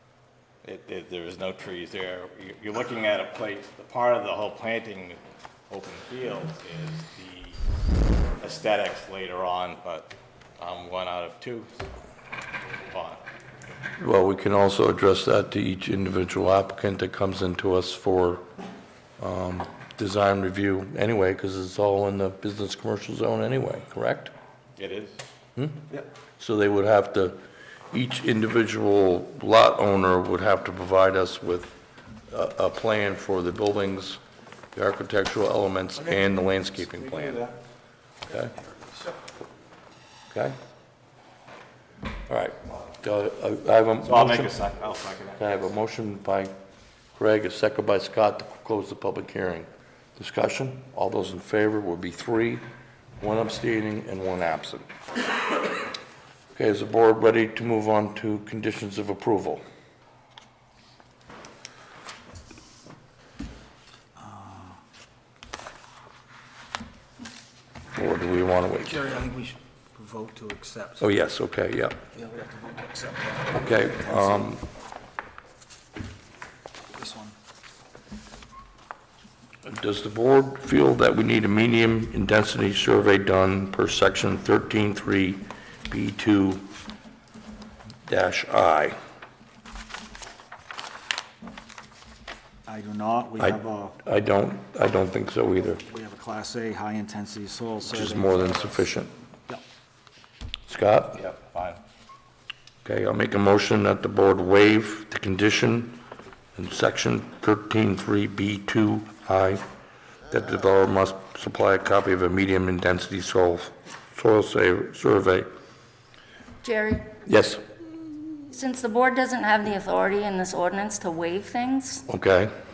It, it, there is no trees there. You- You're looking at a place, the part of the whole planting open field is the aesthetics later on, but I'm one out of two. so we'll move on. Well, we can also address that to each individual applicant that comes into us for um, design review anyway, because it's all in the business commercial zone anyway, correct? It is. So they would have to, each individual lot owner would have to provide us with a, a plan for the buildings, the architectural elements, and the landscaping plan. Okay? Okay? All right. Uh, I I have a So I'll make a motion- sec, I'll second it. I have a motion by Craig, a second by Scott to close the public hearing. Discussion, all those in favor will be three, one abstaining and one absent. Okay, is the board ready to move on to conditions of approval? Or do we want to wait? Jerry, I think we should vote to accept. Oh, yes, okay, yeah. Yeah, we have to vote to accept that. Okay, um, this one. Does the board feel that we need a medium intensity survey done per section 133B2-I? dash I? I do not. We I- have uh, a, I don't, I don't think so either, we have a Class A high-intensity soil survey. which is more than sufficient. Yep. Scott? Yep, fine. Okay, I'll make a motion that the board waive the condition in section 133B2I that the developer must supply a copy of a medium intensity soil, soil sa- survey. Jerry, Yes, since the board doesn't have the authority in this ordinance to waive things, okay.